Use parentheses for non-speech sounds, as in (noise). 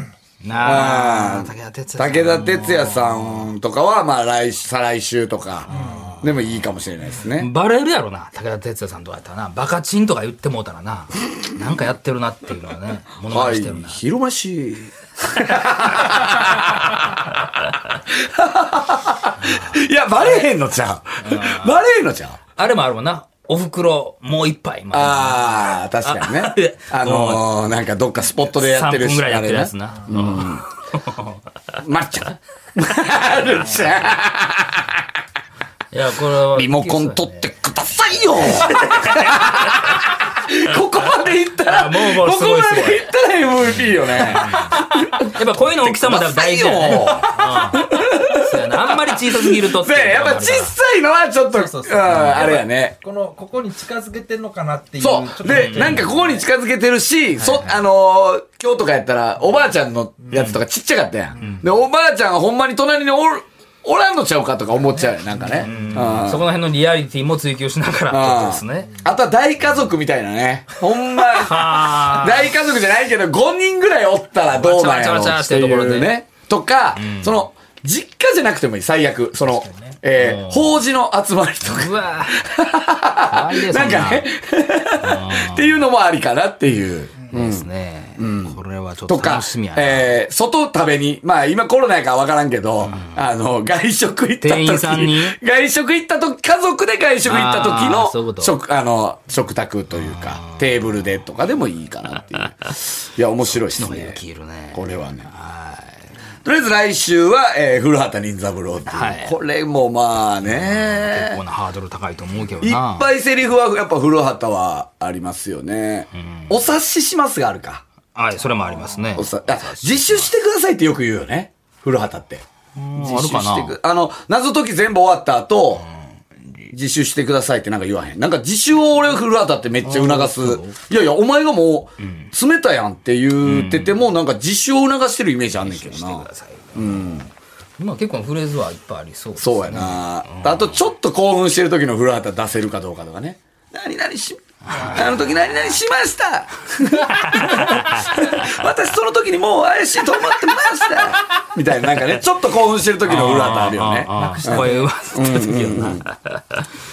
なうあ、ん武田鉄矢さん。武田鉄矢さんとかは、まあ来週、再来週とか、でもいいかもしれないですね。バレるやろな、武田鉄矢さんとかやったらな、バカチンとか言ってもうたらな、なんかやってるなっていうのはね、物語してるな。広まし。 (laughs) いや、バレへんのちゃう。バレへんのちゃう。あれもあるもんな、お袋もう一杯。まあああ、確かにあね。ああのー、なんかどっかスポットでやってる3分ぐらいやあってれるやねつ。な。うんまっち (laughs) ゃん。まるちゃいや、これは。 (laughs) ん。リモコン取ってくださいよここまでいったら、あもうもうこすこごいすごいまでいったら MVP よ (laughs) ね。やっぱ声の大きさも多分大事 (laughs) だよね。そうやなあんまり小さすぎるとってねいうのやっもあぱるから。小さいのはちょっと、そうそううそんうあれやね。この、ここに近づけてんのかなっていう。そちょっとう。で、なんかここに近づけてるし、そ、あのー、今日とかやったら、おばあちゃんのやつとかちっちゃかったやん。で、おばあちゃんはほんまに隣におる、おらんのちゃうかとか思っちゃうよなんかね。うんそこら辺のリアリティも追求しながらってことですね。あとは大家族みたいなね。ほんま、あー大家族じゃないけど、5人ぐらいおったらどうなんやろわちゃわちゃわちゃうしてるところでっていうね。とか、その、実家じゃなくてもいい、最悪。その、えー法事の集まりとか。うわ可愛いですなんかね。 (laughs) っていうのもありかなっていう。いいですね。これはちょっととか楽しみや、な。えー、外食べに、まあ今コロナやからわからんけど、あの、 (laughs) 外食行った時店員さんに外食行った時、家族で外食行った時あーそういの、うこと食、あの、食卓というか、テーブルでとかでもいいかなっていう。 (laughs) いや、面白いですのがね勇。気いるね。これはね。とりあえず来週は、えー、古畑任三郎っていう。はいこれもまあね。こんなハードル高いと思うけどいっな。ぱいセリフはやっぱ古畑はありますよね。お察ししますがあるか。はい、それもありますねお。さあ自首してくださいってよく言うよね。古畑って。自あるかなしてくあの、謎解き全部終わった後、自首してくださいってなんか言わへん。なんか自首を俺古畑ってめっちゃ促す。いやいや、お前がもう、詰めたやんって言ってても、なんか自首を促してるイメージあんねんけどしてなく。ださい。今結構フレーズはいっぱいありそうですね。そうやな、あとちょっと興奮してる時の古畑出せるかどうかとかね。何々し、あの時何々しました (laughs) 私その時にもう怪しいと思ってましたみたいな、なんか (laughs) ね、ちょっと興奮してる時の古畑あるよね。あー。声はずっと出てるな。